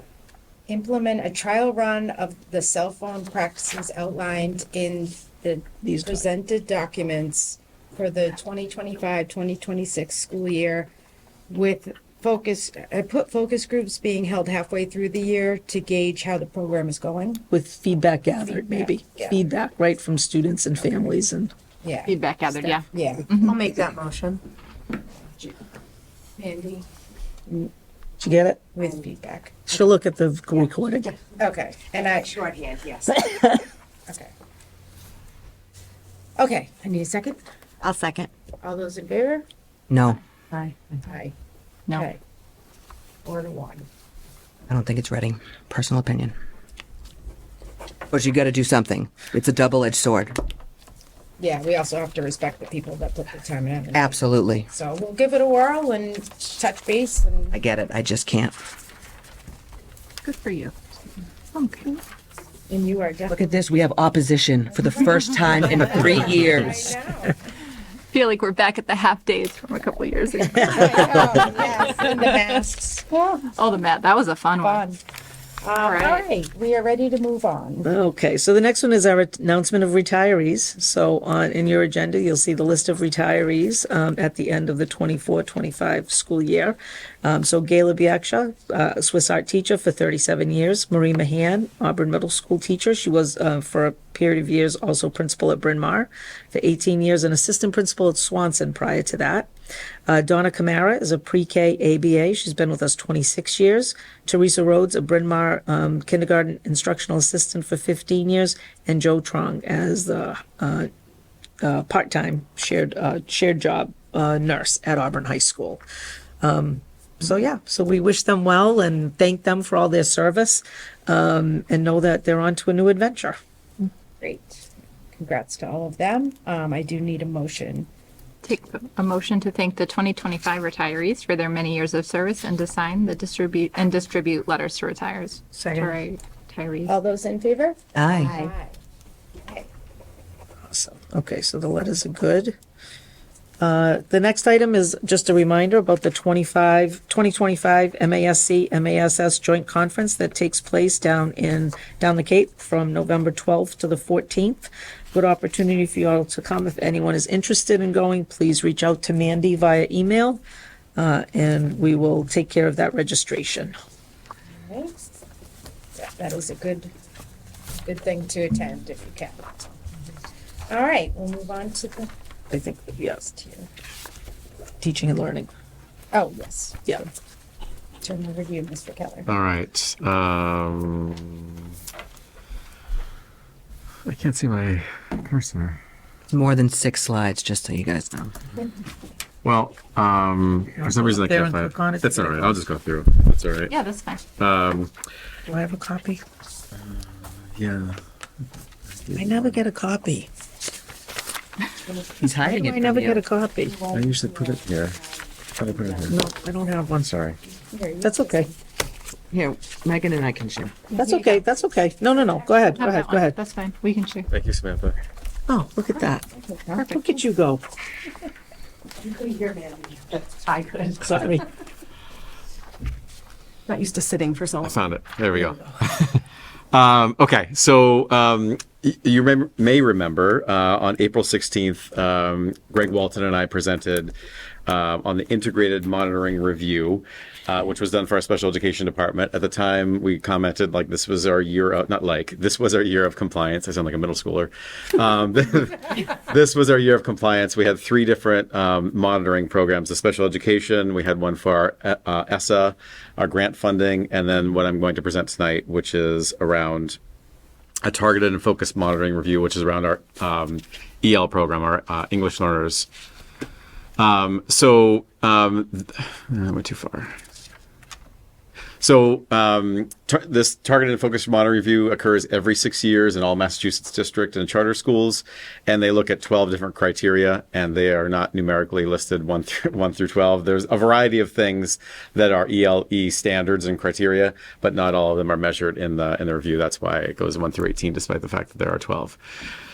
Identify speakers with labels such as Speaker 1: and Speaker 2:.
Speaker 1: implement a trial run of the cell phone practices outlined in the
Speaker 2: These doc-
Speaker 1: presented documents for the 2025, 2026 school year with focus, I put focus groups being held halfway through the year to gauge how the program is going?
Speaker 2: with feedback gathered, maybe.
Speaker 1: yeah.
Speaker 2: Feedback, right, from students and families and
Speaker 1: Yeah,
Speaker 3: Feedback gathered, yeah.
Speaker 1: yeah.
Speaker 4: I'll make that motion.
Speaker 1: Andy?
Speaker 2: Did you get it?
Speaker 1: With feedback.
Speaker 2: She'll look at the recording.
Speaker 1: Okay, and I,
Speaker 4: Shorthand, yes.
Speaker 1: okay. Okay, I need a second.
Speaker 4: I'll second.
Speaker 1: All those in favor?
Speaker 5: No,
Speaker 4: Aye.
Speaker 1: Aye.
Speaker 3: No,
Speaker 1: Okay. Four to one.
Speaker 5: I don't think it's Reading. Personal opinion. But you got to do something. It's a double-edged sword.
Speaker 1: Yeah, we also have to respect the people that put the time in. and-
Speaker 5: Absolutely.
Speaker 1: So we'll give it a whirl and touch base and
Speaker 5: I get it. I just can't.
Speaker 3: good for you. Okay.
Speaker 1: and you are definitely.
Speaker 5: Look at this. We have opposition for the first time in three years.
Speaker 3: Feel like we're back at the half days from a couple years ago.
Speaker 1: Oh, And the masks. Fun.
Speaker 3: Oh, the mat, that was a fun one.
Speaker 1: All
Speaker 3: right.
Speaker 1: right, we are ready to move on.
Speaker 2: Okay, so the next one is our announcement of retirees. So on, in your agenda, you'll see the list of retirees um, at the end of the 24-25 school year. Um, so Gayla Biaksha, uh, Swiss art teacher for thirty-seven years. Marie Mahan, Auburn Middle School teacher. She was uh, for a period of years also principal at Bryn Mawr for eighteen years and assistant principal at Swanson prior to that. Uh, Donna Camara is a pre-K ABA. She's been with us 26 years. Teresa Rhodes, a Bryn Mawr um, kindergarten instructional assistant for 15 years, and Joe Trong as the uh, uh, part-time shared uh, shared job uh, nurse at Auburn High School. Um, so yeah, so we wish them well and thank them for all their service, um, and know that they're on to a new adventure.
Speaker 1: Great. Congrats to all of them. Um, I do need a motion.
Speaker 3: Take a motion to thank the 2025 retirees for their many years of service and to sign the distribute and distribute letters to retires.
Speaker 4: Second.
Speaker 3: Sorry, Retirees.
Speaker 2: Uh,
Speaker 1: All those in favor?
Speaker 5: Aye.
Speaker 1: Aye.
Speaker 2: Awesome. Okay, so the letters are good. Uh, The next item is just a reminder about the 25, 2025 MASC, MASs Joint Conference that takes place down in, down the Cape from November 12th to the 14th. Good opportunity for you all to come. If anyone is interested in going, please reach out to Mandy via email, uh, and we will take care of that registration.
Speaker 1: Thanks. That- Hmm? That is a good, good thing to attend if you can. All right, we'll move on to the
Speaker 2: I think, yes,
Speaker 1: next here.
Speaker 2: teaching and learning.
Speaker 1: Oh, yes.
Speaker 2: Yeah.
Speaker 1: Turn over to you, Mr. Keller.
Speaker 6: All right. Um, I can't see my cursor.
Speaker 5: It's more than six slides, just so you guys know.
Speaker 6: Well, um, for some reason I
Speaker 2: There
Speaker 6: can't
Speaker 2: and
Speaker 6: find.
Speaker 2: click on it.
Speaker 6: That's all right. I'll just go through. That's all right.
Speaker 3: Yeah, that's fine.
Speaker 2: Do I have a copy?
Speaker 6: Yeah.
Speaker 2: I never get a copy.
Speaker 5: He's
Speaker 2: Why
Speaker 5: hiding
Speaker 2: do
Speaker 5: it
Speaker 2: I
Speaker 5: from
Speaker 2: never
Speaker 5: you.
Speaker 2: get a copy?
Speaker 6: I usually put it here. Try to put it here.
Speaker 2: No, I don't have one.
Speaker 6: I'm sorry.
Speaker 2: That's okay.
Speaker 5: Here, Megan and I can share.
Speaker 2: That's okay. That's okay. No, no, no. Go ahead. Go
Speaker 3: Have
Speaker 2: ahead.
Speaker 3: that
Speaker 2: Go
Speaker 3: one.
Speaker 2: ahead.
Speaker 3: That's fine. We can share.
Speaker 6: Thank you, Samantha.
Speaker 2: Oh, look at that. Look at you go.
Speaker 4: You could hear Mandy. I could.
Speaker 2: Sorry.
Speaker 4: Not used to sitting for so
Speaker 6: I
Speaker 4: long.
Speaker 6: found it. There we go. um, okay, so um, y- you may, may remember uh, on April 16th, um, Greg Walton and I presented uh, on the integrated monitoring review, uh, which was done for our special education department. At the time, we commented like this was our year of, not like, this was our year of compliance. I sound like a middle schooler. Um, this was our year of compliance. We had three different um, monitoring programs: the special education, we had one for our uh, ESSA, our grant funding, and then what I'm going to present tonight, which is around a targeted and focused monitoring review, which is around our um, EL program, our uh, English learners. Um, so um, th- I went too far. So um, tar- this targeted and focused model review occurs every six years in all Massachusetts district and charter schools, and they look at 12 different criteria, and they are not numerically listed one through one through 12. There's a variety of things that are ELE standards and criteria, but not all of them are measured in the in the review. That's why it goes one through 18, despite the fact that there are 12.